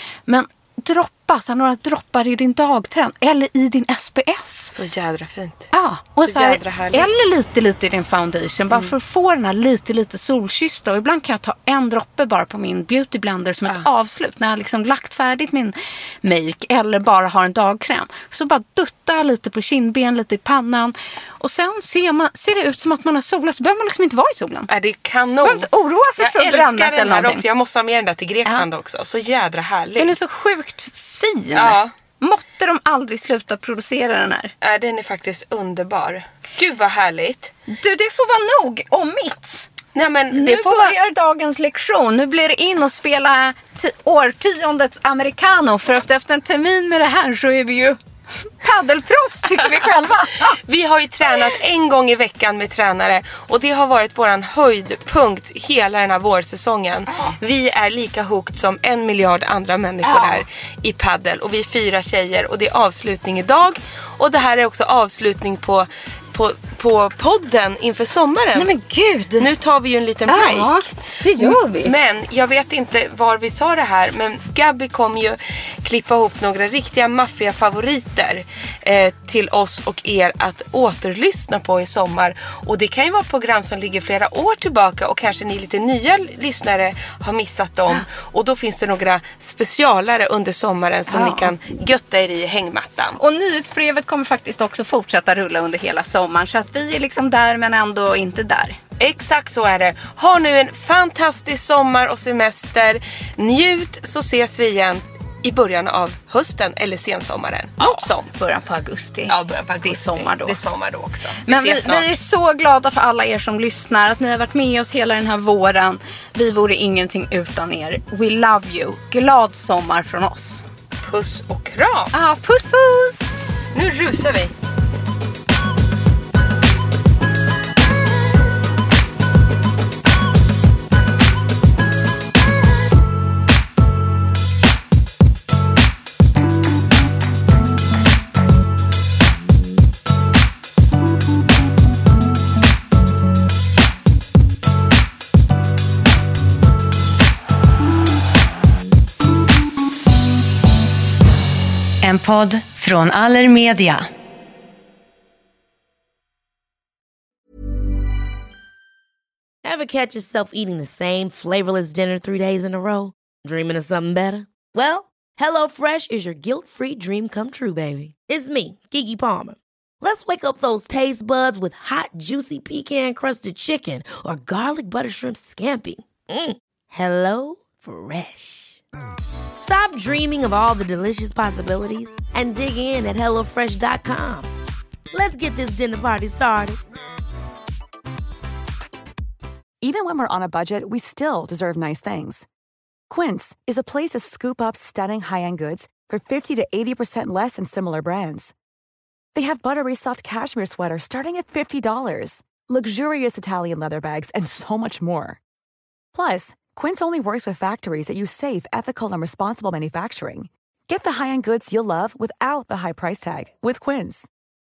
Men dropp så här, några droppar i din dagtrend eller i din SPF. Så jädra fint. Ja, och Så så här, härligt. eller lite, lite i din foundation. Bara för att få den här lite, lite solkyssta. Och ibland kan jag ta en droppe bara på min beauty blender som ett avslut. När jag liksom lagt färdigt min make eller bara har en dagkräm. Så bara dutta lite på kindben, lite i pannan. Och sen ser, man, ser det ut som att man har solat så behöver man liksom inte vara i solen. Är det är kanon. behöver inte oroa sig jag för att brännas eller någonting. också. Jag måste ha med den där till Grekland också. Så jädra härlig. Den är så sjukt fin. Ja. Måtte de aldrig sluta producera den här. Äh, den är faktiskt underbar. Gud vad härligt. Du, det får vara nog om mitt. Nej men Nu får vara... börjar dagens lektion. Nu blir det in och spela ti- årtiondets americano. För att efter en termin med det här så är vi ju paddelproffs tycker vi själva. Vi har ju tränat en gång i veckan med tränare och det har varit våran höjdpunkt hela den här vårsäsongen. Vi är lika hooked som en miljard andra människor Ja. är i paddel och vi är fyra tjejer och det är avslutning idag och det här är också avslutning på, på, på podden inför sommaren. Nej men gud. Nu tar vi ju en liten break. ja, det gör vi. Men jag vet inte var vi sa det här men Gabby kommer ju klippa ihop några riktiga maffiga favoriter eh, till oss och er att återlyssna på i sommar. Och det kan ju vara program som ligger flera år tillbaka och kanske ni lite nya lyssnare har missat dem. Och då finns det några specialare under sommaren som Ja. ni kan götta er i hängmattan. Och nyhetsbrevet kommer faktiskt också fortsätta rulla under hela sommaren. Så att vi är liksom där men ändå inte där. Exakt så är det. Ha nu en fantastisk sommar och semester. Njut så ses vi igen i början av hösten eller sensommaren. Något sånt. Början på augusti. Ja, början på augusti. Det är sommar då. Det är sommar då också. Men vi, ses snart. vi är så glada för alla er som lyssnar. Att ni har varit med oss hela den här våren. Vi vore ingenting utan er. We love you. Glad sommar från oss. Puss och kram. Ah, puss puss! Nu rusar vi. En podd från. Ever catch yourself eating the same flavorless dinner three days in a row? Dreaming of something better? Well, Hello Fresh is your guilt-free dream come true, baby. It's me, Gigi Palmer. Let's wake up those taste buds with hot, juicy pecan-crusted chicken or garlic butter shrimp scampi. Mm. Hello Fresh. Stop dreaming of all the delicious possibilities and dig in at HelloFresh.com. Let's get this dinner party started. Even when we're on a budget, we still deserve nice things. Quince is a place to scoop up stunning high-end goods for 50 to 80% less than similar brands. They have buttery soft cashmere sweaters starting at $50, luxurious Italian leather bags, and so much more. Plus, Quince only works with factories that use safe, ethical, and responsible manufacturing. Get the high-end goods you'll love without the high price tag with Quince.